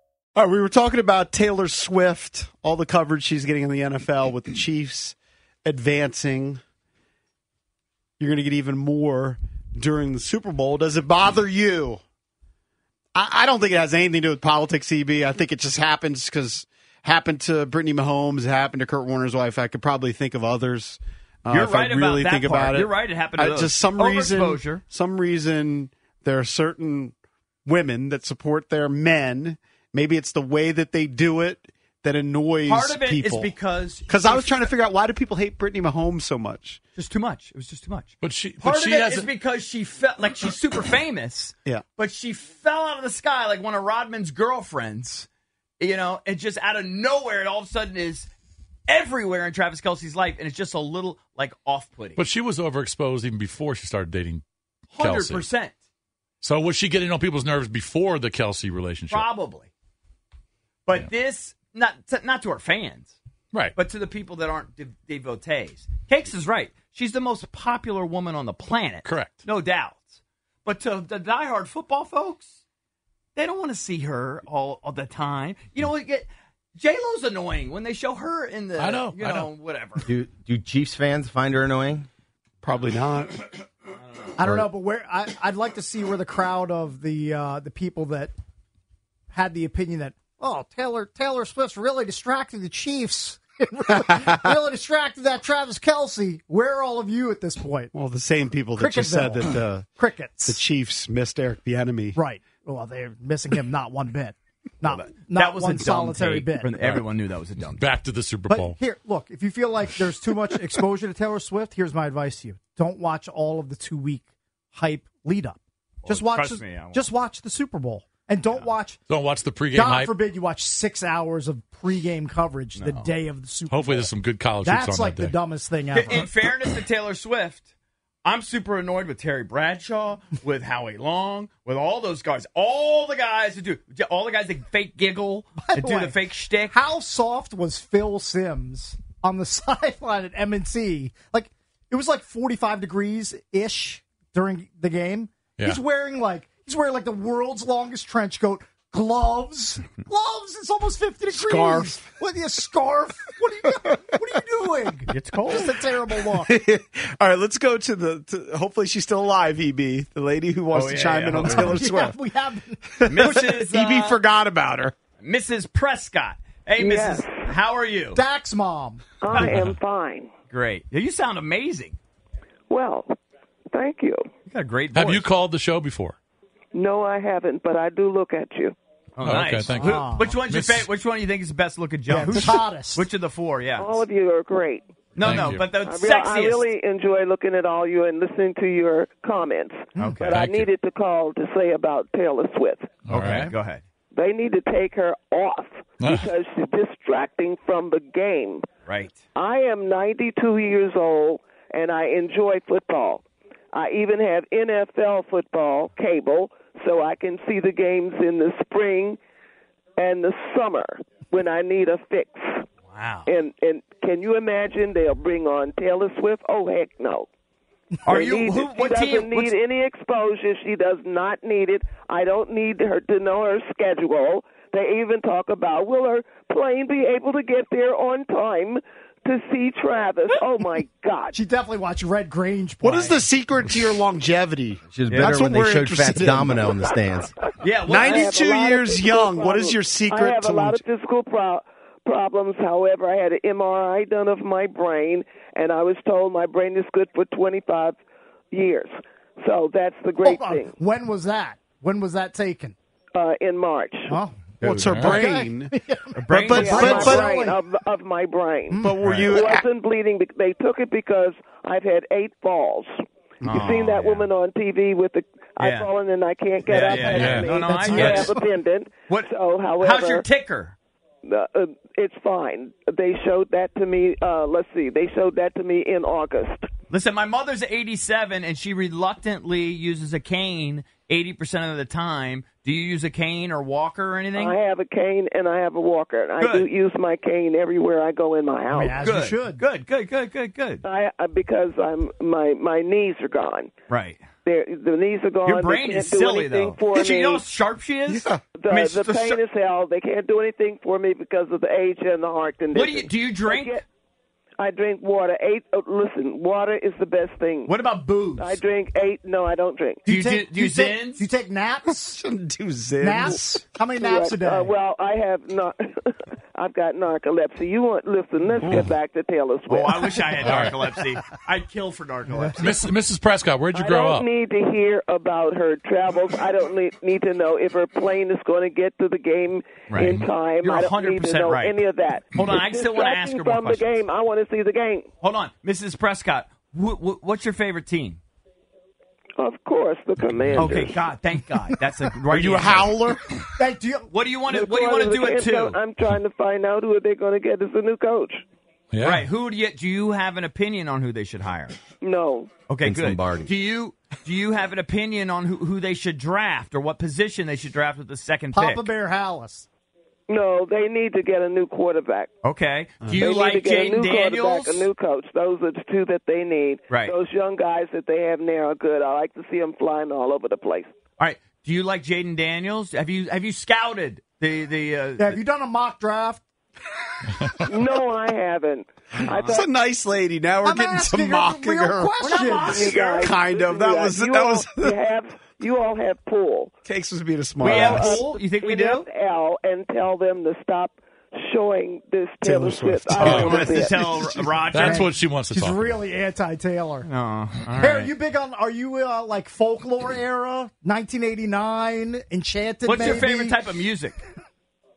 All right, we were talking about Taylor Swift, all the coverage she's getting in the NFL with the Chiefs advancing. You're going to get even more during the Super Bowl. Does it bother you? I, I don't think it has anything to do with politics, EB. I think it just happens because happened to Brittany Mahomes, it happened to Kurt Warner's wife. I could probably think of others. uh, You're if right I about really that think part. about it. You're right, it happened to I- those. just some reason. Overexposure. Some reason there are certain women that support their men. Maybe it's the way that they do it that annoys Part of it is people. because because I was trying to figure out why do people hate Brittany Mahomes so much. just too much. It was just too much. But she, Part but she of it is hasn't. because she felt like she's super famous. Yeah. But she fell out of the sky like one of Rodman's girlfriends. You know, it just out of nowhere, it all of a sudden is everywhere in Travis Kelsey's life, and it's just a little like off putting. but she was overexposed even before she started dating. hundred Kelsey. percent, So was she getting on people's nerves before the Kelsey relationship? probably. But this not to, not to our fans, right. but to the people that aren't de- devotees. Cakes is right. She's the most popular woman on the planet. Correct. No doubt. But to the diehard football folks, they don't want to see her all, all the time. You know what? J Lo's annoying when they show her in the. I know, You I know, know. whatever. Do do Chiefs fans find her annoying? Probably not. I don't know, but where I, I'd like to see where the crowd of the uh, the people that had the opinion that oh Taylor Taylor Swift's really distracted the Chiefs, really, really distracted that Travis Kelsey. Where are all of you at this point? Well, the same people that just said that Cricket Bill. the Crickets, the Chiefs missed Eric Bieniemy. right? Well, they're missing him not one bit, not not that was a one dumb solitary take. bit. Everyone knew that was a dumb. Back to the Super But Bowl. here, look, if you feel like there's too much exposure to Taylor Swift, here's my advice to you. Don't watch all of the two week hype lead up. just watch trust me, I won't. just watch the Super Bowl. And don't watch Don't watch the pregame God hype. forbid you watch six hours of pregame coverage the day of the Super Bowl. Hopefully, there's some good college hoops That's on like that the day. dumbest thing ever. In, in fairness to Taylor Swift, I'm super annoyed with Terry Bradshaw, with Howie Long, with all those guys, all the guys that do all the guys that fake giggle By and the do way, the fake shtick. How soft was Phil Sims on the sideline at M&T? Like it was like 45 degrees ish during the game. Yeah. He's wearing like he's wearing like the world's longest trench coat, gloves, gloves. It's almost 50 degrees. Scarf. What a scarf. What are you what are you doing? It's cold. Just a terrible look. All right, let's go to the. To, hopefully, she's still alive. Eb, the lady who wants Oh, to yeah, chime yeah. in on Taylor yeah, Swift. we have Mrs. Eb uh, forgot about her. Mrs. Prescott. Hey, Yes. Mrs. How are you? Dax mom. I am fine. Great. You sound amazing. Well, thank you. You got a great voice. Have you called the show before? No, I haven't, but I do look at you. Oh, Oh, nice. okay, thank Who- you. Which one's your Miss- favorite? Which one do you think is the best looking Ah. Yeah, judge? who's hottest? Which of the four? Yeah. All of you are great. no, Thank no, you. but the I, sexiest. real- I really enjoy looking at all you and listening to your comments. okay. But I Thank you. needed to call to say about Taylor Swift. All okay. right. Ah. Go ahead. They need to take her off because she's distracting from the game. Right. I am 92 years old and I enjoy football. I even have NFL football cable so I can see the games in the spring and the summer when I need a fix. Wow. And and can you imagine they'll bring on Taylor Swift? Oh heck no. Are They you? need- Who, she what doesn't team? need what's- any exposure. She does not need it. I don't need her to know her schedule. They even talk about will her plane be able to get there on time to see Travis? Oh my God! She definitely watched Red Grange play. What is the secret to your longevity? She was better That's when what they we're showed Fats interested in. Domino in the stands. Yeah. What, I have a 92 lot of years physical young. What is problems. your I secret have to a lot long- of physical pro- problems. However, I had an MRI done of my brain, and I was told my brain is good for 25 years. So that's the great Hold on. thing When was that? When was that taken? uh, in March. Oh, What's her brain? But, but, Of but, my but, brain, of, of my brain. but were you? It wasn't bleeding. bec- They took it because I've had eight falls. You have seen that woman on TV with the Oh, Yeah. I've fallen and I can't get Yeah, up. yeah, and yeah. I No, no, I I get have it. a pendant. What? So, however, How's your ticker? uh, uh, it's fine. They showed that to me. Uh, let's see. They showed that to me in August. Listen, my mother's 87 and she reluctantly uses a cane 80% of the time. Do you use a cane or walker or anything? I have a cane and I have a walker. And I do Good. use my cane everywhere I go in my house. yeah, as good. you should. Good, good, good, good, good. I, I because I'm my my knees are gone. Right. They're, the knees are gone. Your They brain can't is do silly, anything though. For Did you me. know how sharp she is? The, I mean, it's the just a pain cer- is hell. They can't do anything for me because of the age and the heart condition. What do you do? You drink? They get- I drink water. Eight. Oh, listen, water is the best thing. What about booze? I drink eight. No, I don't drink. do you do, take- do you take- zins? do you take naps? do zins. naps? How many naps a day? Uh, well, I have not. I've got narcolepsy. You want? Listen, let's get back to Taylor oh, Swift. I wish I had narcolepsy. I'd kill for narcolepsy. Miss, Mrs. Prescott, where'd you I grow don't up? need to hear about her travels. I don't need, need to know if her plane is going to get to the game Right. in time. You're I don't need to 100% know right. any of that. Hold on, It's I still wanna ask her distracting more from questions. the game. I want to see the game. Hold on, Mrs. Prescott. Wh- wh- what's your favorite team? Of course, the commander. Okay, God, thank God. That's a right. Are you a answer. howler? Hey, do you, What do you want to? What do you want to do at two? I'm trying to find out who are they going to get as the new coach. Yeah. Right. Who do you do you have an opinion on who they should hire? No, Okay, Vince good. Lombardi. Do you do you have an opinion on who, who they should draft or what position they should draft with the second Papa pick? Bear Hallis. no, they need to get a new quarterback. Okay. Uh-huh. Do you They like need to get a Jaden new Daniels? quarterback, a new coach. Those are the two that they need. Right. Those young guys that they have now are good. I like to see them flying all over the place. All right. Do you like Jaden Daniels? Have you have you scouted the the? Uh, Yeah, have you done a mock draft? No, I haven't. I That's a thought nice lady. Now we're I'm getting asking to her mocking real her. questions. you guys, Kind of. listen to That was- You that was- all- you have you all have pull. Cakes was being a we smart have ass. pool? You think we Get do? Al and tell them to stop showing this Taylor Taylor, Swift. Swift. Oh, I You don't want us see to it. tell Roger? That's what she wants to She's talk. about. really anti-Taylor. Oh, all Hey, are right. you big on? Are you uh, like folklore era, 1989, Enchanted? What's your maybe? favorite type of music?